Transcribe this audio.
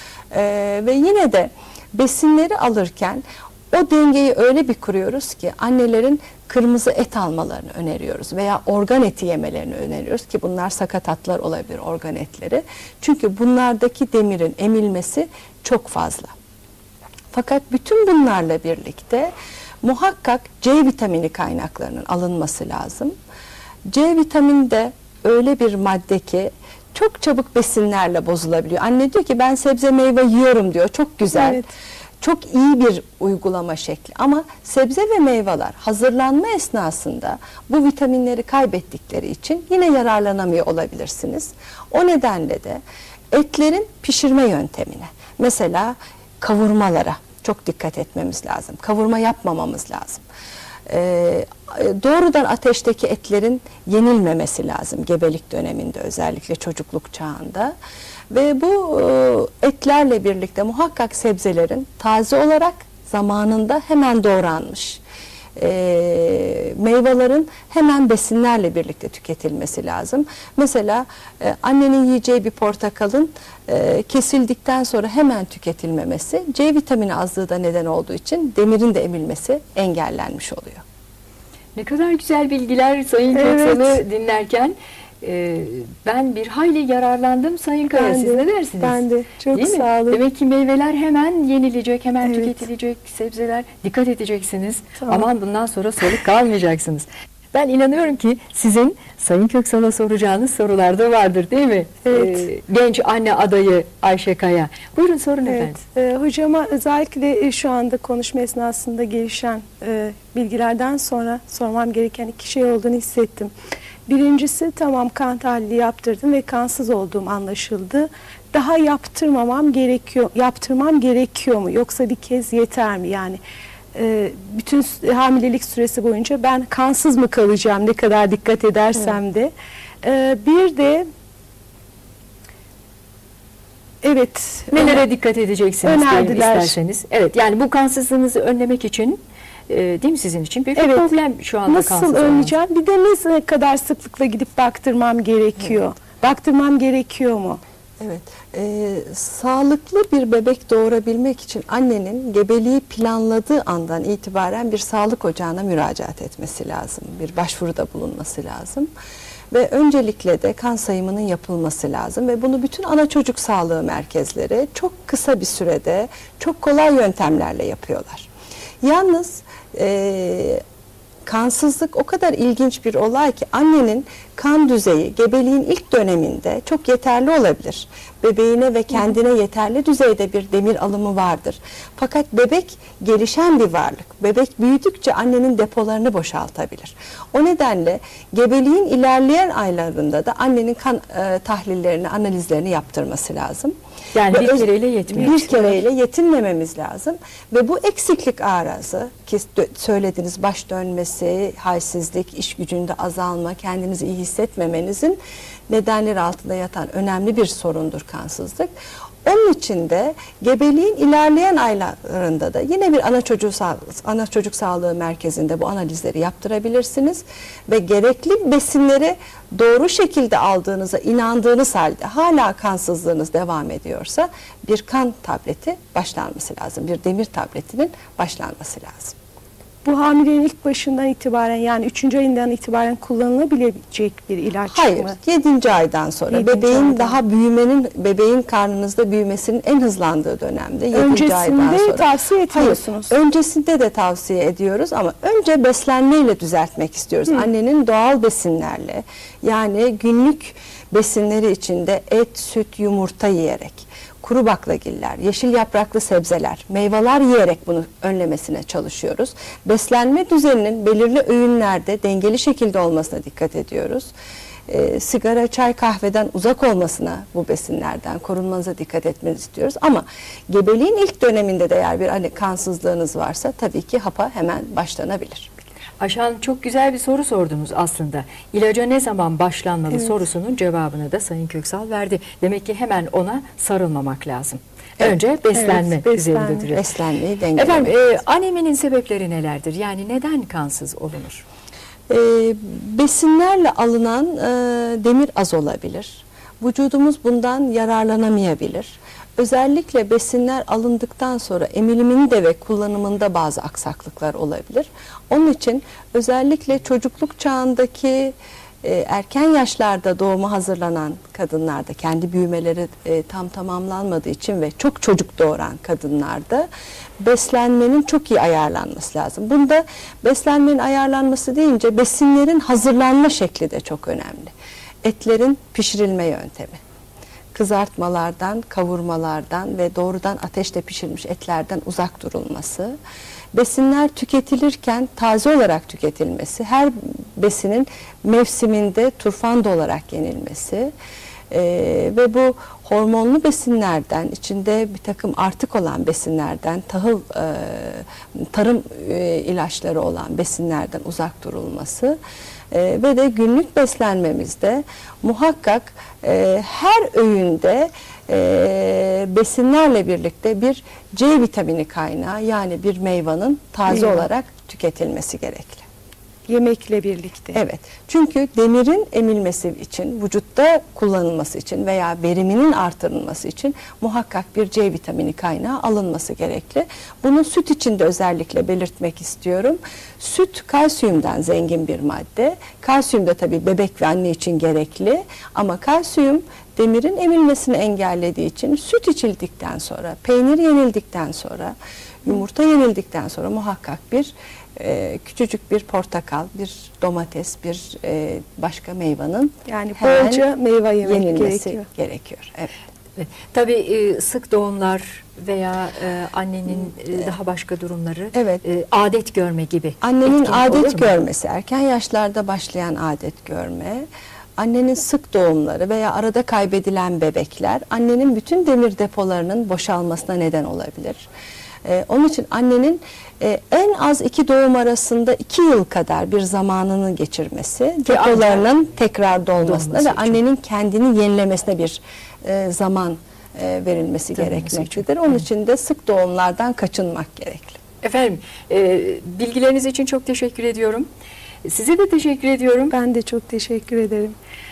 Ee, ve yine de besinleri alırken o dengeyi öyle bir kuruyoruz ki annelerin kırmızı et almalarını öneriyoruz veya organ eti yemelerini öneriyoruz ki bunlar sakatatlar olabilir organ etleri. Çünkü bunlardaki demirin emilmesi çok fazla. Fakat bütün bunlarla birlikte muhakkak C vitamini kaynaklarının alınması lazım. C vitamini de öyle bir madde ki çok çabuk besinlerle bozulabiliyor. Anne diyor ki ben sebze meyve yiyorum diyor. Çok güzel. Evet. Çok iyi bir uygulama şekli ama sebze ve meyveler hazırlanma esnasında bu vitaminleri kaybettikleri için yine yararlanamıyor olabilirsiniz. O nedenle de etlerin pişirme yöntemine mesela kavurmalara çok dikkat etmemiz lazım. Kavurma yapmamamız lazım. Ee, doğrudan ateşteki etlerin yenilmemesi lazım gebelik döneminde özellikle çocukluk çağında. Ve bu e, etlerle birlikte muhakkak sebzelerin taze olarak zamanında hemen doğranmış e, meyvelerin hemen besinlerle birlikte tüketilmesi lazım. Mesela e, annenin yiyeceği bir portakalın e, kesildikten sonra hemen tüketilmemesi C vitamini azlığı da neden olduğu için demirin de emilmesi engellenmiş oluyor. Ne kadar güzel bilgiler Sayın Evet. Köksal'ı dinlerken. E, ben bir hayli yararlandım Sayın Kaya. Ben Siz de, ne dersiniz? ben de. Çok Değil mi? sağ olun. Demek ki meyveler hemen yenilecek, hemen Evet. tüketilecek. Sebzeler dikkat edeceksiniz. Tamam. Aman bundan sonra soluk kalmayacaksınız. Ben inanıyorum ki sizin Sayın Köksal'a soracağınız sorular da vardır değil mi? Evet. E, genç anne adayı Ayşe Kaya. Buyurun sorun efendim. Evet, e, hocama özellikle e, şu anda konuşma esnasında gelişen e, bilgilerden sonra sormam gereken iki şey olduğunu hissettim. Birincisi tamam kan tahlili yaptırdım ve kansız olduğum anlaşıldı. Daha yaptırmamam gerekiyor, yaptırmam gerekiyor mu yoksa bir kez yeter mi? Yani e, bütün hamilelik süresi boyunca ben kansız mı kalacağım ne kadar dikkat edersem de. E, bir de Evet. Nelere dikkat edeceksiniz Önerdiler. isterseniz. Evet yani bu kansızlığınızı önlemek için e, değil mi sizin için büyük bir Evet. problem şu anda Nasıl önleyeceğim? Bir de ne kadar sıklıkla gidip baktırmam gerekiyor? Baktırmam gerekiyor mu? Evet, e, sağlıklı bir bebek doğurabilmek için annenin gebeliği planladığı andan itibaren bir sağlık ocağına müracaat etmesi lazım. Bir başvuruda bulunması lazım. Ve öncelikle de kan sayımının yapılması lazım ve bunu bütün ana çocuk sağlığı merkezleri çok kısa bir sürede çok kolay yöntemlerle yapıyorlar. Yalnız e, kansızlık o kadar ilginç bir olay ki annenin kan düzeyi gebeliğin ilk döneminde çok yeterli olabilir. Bebeğine ve kendine yeterli düzeyde bir demir alımı vardır. Fakat bebek gelişen bir varlık. Bebek büyüdükçe annenin depolarını boşaltabilir. O nedenle gebeliğin ilerleyen aylarında da annenin kan e, tahlillerini, analizlerini yaptırması lazım. Yani bir kereyle yetmiyor. Bir kereyle yetinmememiz lazım ve bu eksiklik arızı ki söylediğiniz baş dönmesi, halsizlik, iş gücünde azalma, kendinizi iyi hissetmemenizin nedenleri altında yatan önemli bir sorundur kansızlık. Onun için de gebeliğin ilerleyen aylarında da yine bir ana çocuğu sağ- ana çocuk sağlığı merkezinde bu analizleri yaptırabilirsiniz ve gerekli besinleri doğru şekilde aldığınıza inandığınız halde hala kansızlığınız devam ediyorsa bir kan tableti başlanması lazım. Bir demir tabletinin başlanması lazım. Bu hamileliğin ilk başından itibaren yani 3. ayından itibaren kullanılabilecek bir ilaç Hayır, mı? 7. aydan sonra Yedinci bebeğin aydan. daha büyümenin bebeğin karnınızda büyümesinin en hızlandığı dönemde 7. Öncesinde aydan sonra. tavsiye etmiyorsunuz. Hayır, öncesinde de tavsiye ediyoruz ama önce beslenmeyle düzeltmek istiyoruz. Annenin doğal besinlerle yani günlük besinleri içinde et, süt, yumurta yiyerek kuru baklagiller, yeşil yapraklı sebzeler, meyveler yiyerek bunu önlemesine çalışıyoruz. Beslenme düzeninin belirli öğünlerde dengeli şekilde olmasına dikkat ediyoruz. Ee, sigara, çay, kahveden uzak olmasına bu besinlerden korunmanıza dikkat etmenizi istiyoruz. Ama gebeliğin ilk döneminde de eğer bir hani kansızlığınız varsa tabii ki hapa hemen başlanabilir. Aşan çok güzel bir soru sordunuz aslında. İlaca ne zaman başlanmalı Evet. sorusunun cevabını da Sayın Köksal verdi. Demek ki hemen ona sarılmamak lazım. Evet. Önce beslenme Evet, beslenme. üzerinde duruyor. Beslenmeyi dengelemek. Efendim e, aneminin sebepleri nelerdir? Yani neden kansız olunur? Ee, besinlerle alınan e, demir az olabilir. Vücudumuz bundan yararlanamayabilir. Özellikle besinler alındıktan sonra emiliminde ve kullanımında bazı aksaklıklar olabilir. Onun için özellikle çocukluk çağındaki e, erken yaşlarda doğuma hazırlanan kadınlarda kendi büyümeleri e, tam tamamlanmadığı için ve çok çocuk doğuran kadınlarda beslenmenin çok iyi ayarlanması lazım. Bunda beslenmenin ayarlanması deyince besinlerin hazırlanma şekli de çok önemli. Etlerin pişirilme yöntemi kızartmalardan, kavurmalardan ve doğrudan ateşte pişirilmiş etlerden uzak durulması, besinler tüketilirken taze olarak tüketilmesi, her besinin mevsiminde turfanda olarak yenilmesi e, ve bu hormonlu besinlerden, içinde bir takım artık olan besinlerden, tahıl, e, tarım e, ilaçları olan besinlerden uzak durulması e, ve de günlük beslenmemizde muhakkak e, her öğünde e, besinlerle birlikte bir C vitamini kaynağı yani bir meyvanın taze Meyve. olarak tüketilmesi gerekli. Yemekle birlikte. Evet. Çünkü demirin emilmesi için, vücutta kullanılması için veya veriminin artırılması için muhakkak bir C vitamini kaynağı alınması gerekli. Bunu süt için de özellikle belirtmek istiyorum. Süt kalsiyumdan zengin bir madde. Kalsiyum da tabii bebek ve anne için gerekli ama kalsiyum demirin emilmesini engellediği için süt içildikten sonra, peynir yenildikten sonra, yumurta yenildikten sonra muhakkak bir e, küçücük bir portakal, bir domates, bir e, başka meyvanın Yani bolca meyve yemek yenilmesi gerekiyor. gerekiyor. Evet. Evet. Tabii e, sık doğumlar veya e, annenin e, daha başka durumları, Evet. e, adet görme gibi. Annenin adet görmesi, erken yaşlarda başlayan adet görme, annenin sık doğumları veya arada kaybedilen bebekler annenin bütün demir depolarının boşalmasına neden olabilir. Ee, onun için annenin e, en az iki doğum arasında iki yıl kadar bir zamanını geçirmesi, depolarının tekrar dolmasına Dolması ve için. annenin kendini yenilemesine bir e, zaman e, verilmesi Tanınması gerekmektedir. Onun için de sık doğumlardan kaçınmak gerekli. Efendim e, bilgileriniz için çok teşekkür ediyorum. Size de teşekkür ediyorum. Ben de çok teşekkür ederim.